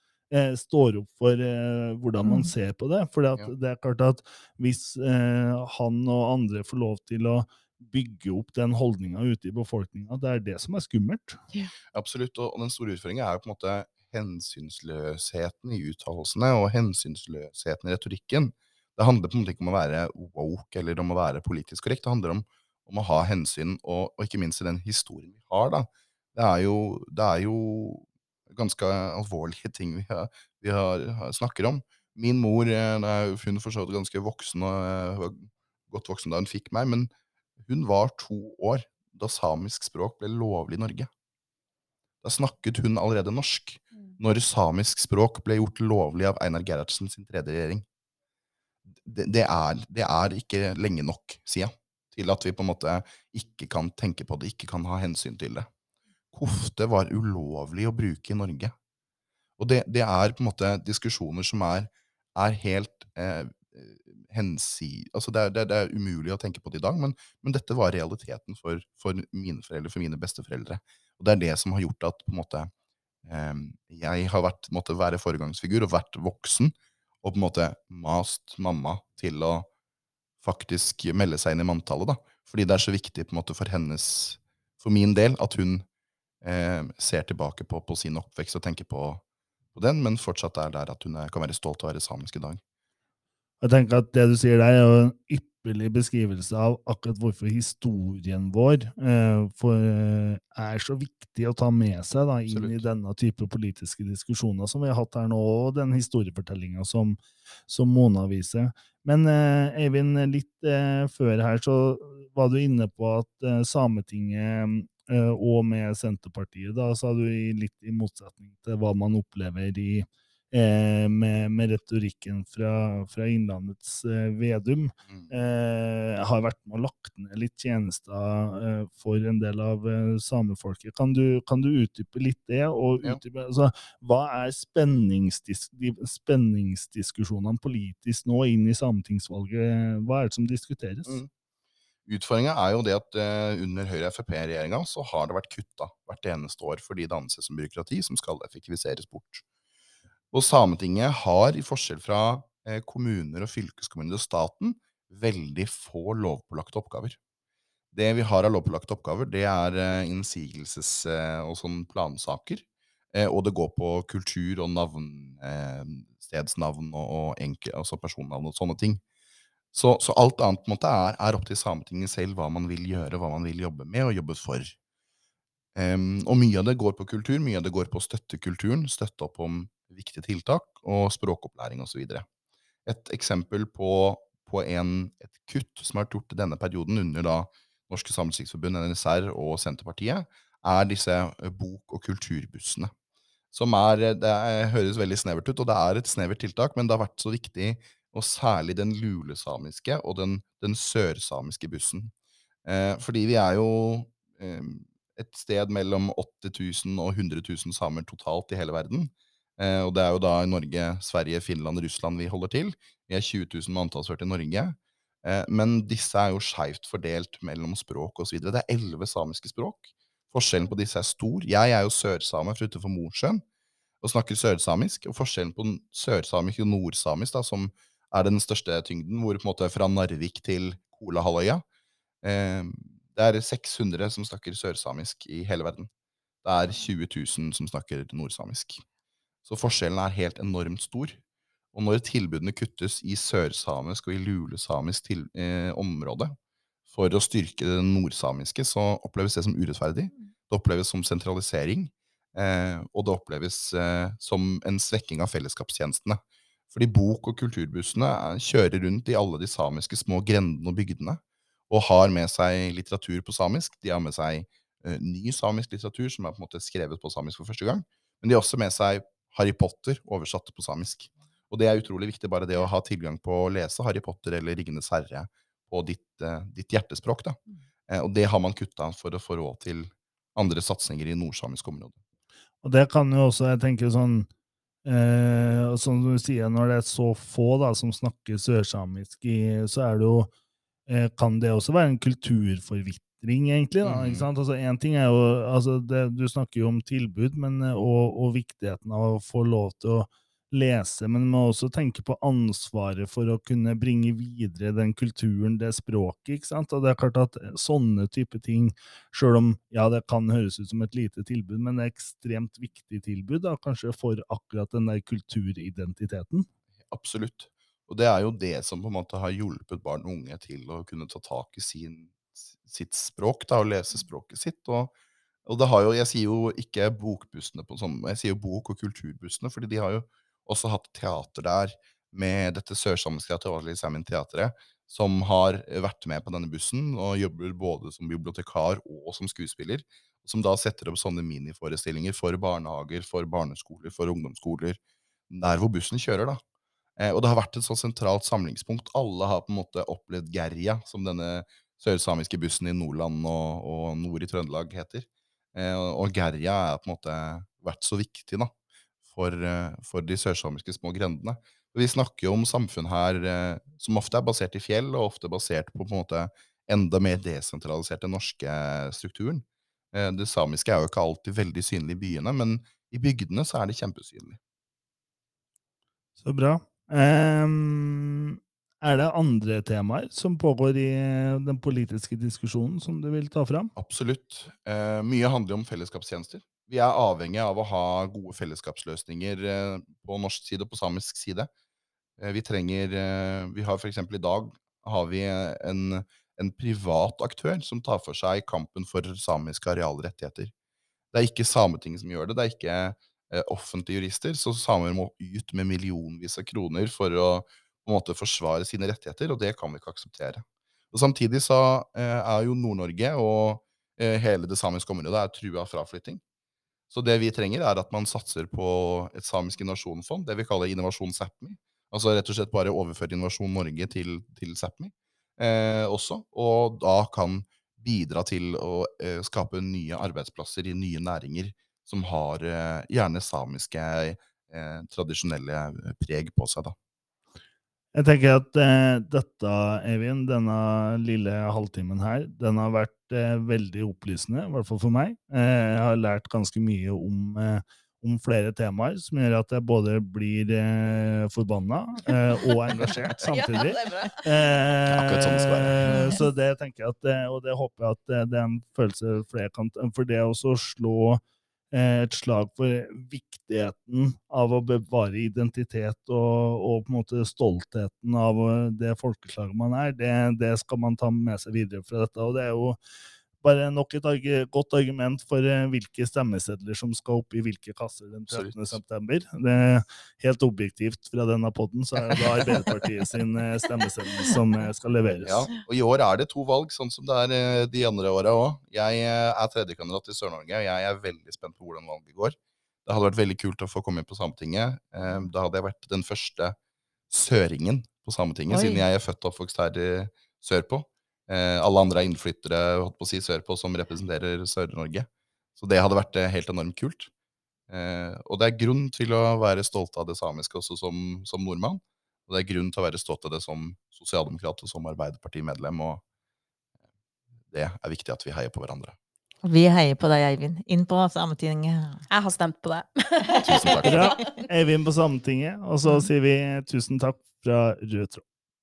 Eh, står opp for eh, hvordan man ser på det. For ja. det er klart at hvis eh, han og andre får lov til å bygge opp den holdninga ute i befolkninga, det er det som er skummelt. Ja. Absolutt, og, den store utfordringa er jo på en måte hensynsløsheten i uttalelsene og hensynsløsheten i retorikken. Det handler på en måte ikke om å være woke eller om å være politisk korrekt. Det handler om, om å ha hensyn, og, og, ikke minst i den historien vi har. da. Det er jo, det er jo ganske alvorlige ting vi, har, vi har, snakker om. Min mor er hun for så vidt ganske voksen og var godt voksen da hun fikk meg, men hun var to år da samisk språk ble lovlig i Norge. Da snakket hun allerede norsk, når samisk språk ble gjort lovlig av Einar Gerhardsen sin tredje regjering. Det, det, er, det er ikke lenge nok, sier jeg, til at vi på en måte ikke kan tenke på det, ikke kan ha hensyn til det. Kofte var ulovlig å bruke i Norge. Og det, det er på en måte diskusjoner som er, er helt eh, hensi... Altså det er, det, det, er, umulig å tenke på det i dag, men, men dette var realiteten for, for, mine foreldre, for mine besteforeldre. Og det er det som har gjort at på en måte, eh, jeg har vært, måtte være foregangsfigur og vært voksen, og på en måte mast mamma til å faktisk melde seg inn i manntallet. da. Fordi det er så viktig på en måte for hennes, for min del, at hun eh, ser tilbake på, på, sin oppvekst og tenker på, på, den, men fortsatt er der at hun er, kan være stolt av å være samisk i dag. Jeg tenker at Det du sier der, er jo en ypperlig beskrivelse av akkurat hvorfor historien vår eh, eh, er så viktig å ta med seg da, inn Absolutt. i denne type politiske diskusjoner som vi har hatt her nå, og den historiefortellinga som, som, Mona viser. Men eh, Eivind, litt eh, før her så var du inne på at eh, Sametinget eh, og med Senterpartiet, da sa du litt i motsetning til hva man opplever i eh, med, med, retorikken fra, fra Innlandets eh, Vedum. Mm. Eh, har vært med og lagt ned litt tjenester eh, for en del av eh, samefolket. Kan du, kan du utdype litt det? og utdype, ja. altså, Hva er spenningsdis, spenningsdiskusjonene politisk nå inn i sametingsvalget? Hva er det som diskuteres? Mm. Utfordringa er jo det at uh, under Høyre-Frp-regjeringa så har det vært kutta hvert eneste år fordi det anses som byråkrati som skal effektiviseres bort. Og Sametinget har, i forskjell fra eh, kommuner og fylkeskommuner og staten, veldig få lovpålagte oppgaver. Det vi har av lovpålagte oppgaver, det er eh, innsigelses- eh, og sånn plansaker. Og det går på kultur og navn, stedsnavn og, enke, altså personnavn og sånne ting. Så, så alt annet på en måte er, er opp til Sametinget selv hva man vil gjøre, hva man vil jobbe med og jobbe for. Um, og mye av det går på kultur, mye av det går på å støtte kulturen, støtte opp om viktige tiltak og språkopplæring osv. Et eksempel på, på en, et kutt som har vært gjort i denne perioden under da Norske Sametingsforbund, NSR og Senterpartiet, er disse bok- og kulturbussene. Som er, det er, høres veldig snevert ut, og det er et snevert tiltak, men det har vært så viktig, og særlig den lulesamiske og den, den sørsamiske bussen. Eh, fordi vi er jo eh, et sted mellom 80 000 og 100 000 samer totalt i hele verden. Eh, og det er jo da i Norge, Sverige, Finland, Russland vi holder til. Vi er 20 000 med manntalsført i Norge. Eh, men disse er jo skeivt fordelt mellom språk osv. Det er elleve samiske språk. Forskjellen på disse er stor. Jeg er jo sørsame fra utenfor Mosjøen og snakker sørsamisk. Og forskjellen på sørsamisk og nordsamisk, da, som er den største tyngden, hvor på en måte fra Narvik til Kolahalvøya eh, Det er 600 som snakker sørsamisk i hele verden. Det er 20 000 som snakker nordsamisk. Så forskjellen er helt enormt stor. Og når tilbudene kuttes i sørsamisk og i lulesamisk til, eh, område for å styrke det nordsamiske, så oppleves det som urettferdig. Det oppleves som sentralisering. Eh, og det oppleves eh, som en svekking av fellesskapstjenestene. Fordi bok- og kulturbussene er, kjører rundt i alle de samiske små grendene og bygdene og har med seg litteratur på samisk. De har med seg eh, ny samisk litteratur som er på en måte skrevet på samisk for første gang. Men de har også med seg Harry Potter oversatt på samisk. Og det er utrolig viktig, bare det å ha tilgang på å lese Harry Potter eller Ringenes herre på ditt, uh, ditt hjertespråk. da. Uh, og det har man kutta for å få råd til andre satsinger i nordsamisk område. Og det kan jo også, jeg tenker sånn eh, Som du sier, når det er så få da, som snakker sørsamisk, i, så er det jo eh, Kan det også være en kulturforvitring, egentlig? da, ikke sant? Altså, en ting er jo, altså det, Du snakker jo om tilbud men, og, og viktigheten av å få lov til å lese, men man må også tenke på ansvaret for å kunne bringe videre den kulturen, det språket. ikke sant? Og det er klart at sånne type ting, sjøl om ja, det kan høres ut som et lite tilbud, men det er ekstremt viktig tilbud, da, kanskje for akkurat den der kulturidentiteten? Absolutt. Og det er jo det som på en måte har hjulpet barn og unge til å kunne ta tak i sin, sitt språk, da, og lese språket sitt. og og det har jo, Jeg sier jo ikke bokbussene på sånn, jeg sier jo bok- og kulturbussene, fordi de har jo også hatt teater der med dette sørsamiske teateret, Samin Teatret, som har vært med på denne bussen og jobber både som bibliotekar og som skuespiller. Som da setter opp sånne miniforestillinger for barnehager, for barneskoler, for ungdomsskoler. Der hvor bussen kjører, da. Eh, og det har vært et så sentralt samlingspunkt. Alle har på en måte opplevd Gerja, som denne sørsamiske bussen i Nordland og, og nord i Trøndelag heter. Eh, og Gerja er på en måte vært så viktig, da for, eh, for de sørsamiske små grendene. Vi snakker jo om samfunn her eh, som ofte er basert i fjell, og ofte basert på, på en måte enda mer desentralisert den norske strukturen. Det samiske er jo ikke alltid veldig synlig i byene, men i bygdene så er det kjempesynlig. Så bra. Um, er det andre temaer som pågår i den politiske diskusjonen som du vil ta fram? Absolutt. Eh, mye handler om fellesskapstjenester vi er avhengig av å ha gode fellesskapsløsninger eh, på norsk side og på samisk side. Eh, vi trenger eh, Vi har f.eks. i dag har vi en, en, privat aktør som tar for seg kampen for samiske arealrettigheter. Det er ikke Sametinget som gjør det, det er ikke offentlige jurister. Så samer må ut med millionvis av kroner for å på en måte forsvare sine rettigheter, og det kan vi ikke akseptere. Og Samtidig så er jo Nord-Norge og hele det samiske området er trua fraflytting. Så det vi trenger, er at man satser på et samisk innovasjonsfond, det vi kaller Innovasjon Sápmi. Altså rett og slett bare overføre Innovasjon Norge til, til Sápmi eh, også. Og da kan bidra til å eh, skape nye arbeidsplasser i nye næringer som har eh, gjerne samiske eh, tradisjonelle preg på seg. da. Jeg tenker at eh, dette, Eivind, denne lille halvtimen her, den har vært eh, veldig opplysende, i hvert fall for meg. Eh, jeg har lært ganske mye om, eh, om, flere temaer, som gjør at jeg både blir eh, forbanna eh, og engasjert samtidig. ja, det Akkurat sånn det skal så det tenker jeg at, og det håper jeg at det er en følelse flere kan For det å slå eh, et slag for viktigheten av å bevare identitet og, og på en måte stoltheten av eh, det folkeslaget man er. Det, det skal man ta med seg videre fra dette. og det er jo bare nok et arg godt argument for eh, hvilke stemmesedler som skal opp i hvilke kasser den 13. September. Det er helt objektivt fra denne podden, så er det Arbeiderpartiet sin eh, stemmeseddel som eh, skal leveres. Ja, og i år er det to valg, sånn som det er de andre åra òg. Jeg er tredjekandidat i Sør-Norge, og jeg er veldig spent på hvordan valget går. Det hadde vært veldig kult å få komme inn på Sametinget. Da hadde jeg vært den første søringen på Sametinget, Oi. siden jeg er født og oppvokst her sørpå. Eh, Alle andre er innflyttere holdt på å si sørpå som representerer Sør-Norge. Så det hadde vært eh, helt enormt kult. Eh, Og det er grunn til å være stolt av det samiske også som, som nordmann. Og det er grunn til å være stolt av det som sosialdemokrat og som Arbeiderpartimedlem. Og det er viktig at vi heier på hverandre. Vi heier på deg, Eivind. Inn på Sametinget. Jeg har stemt på deg. Tusen takk. Bra. Eivind på Sametinget, og så sier vi tusen takk fra Rød tråd.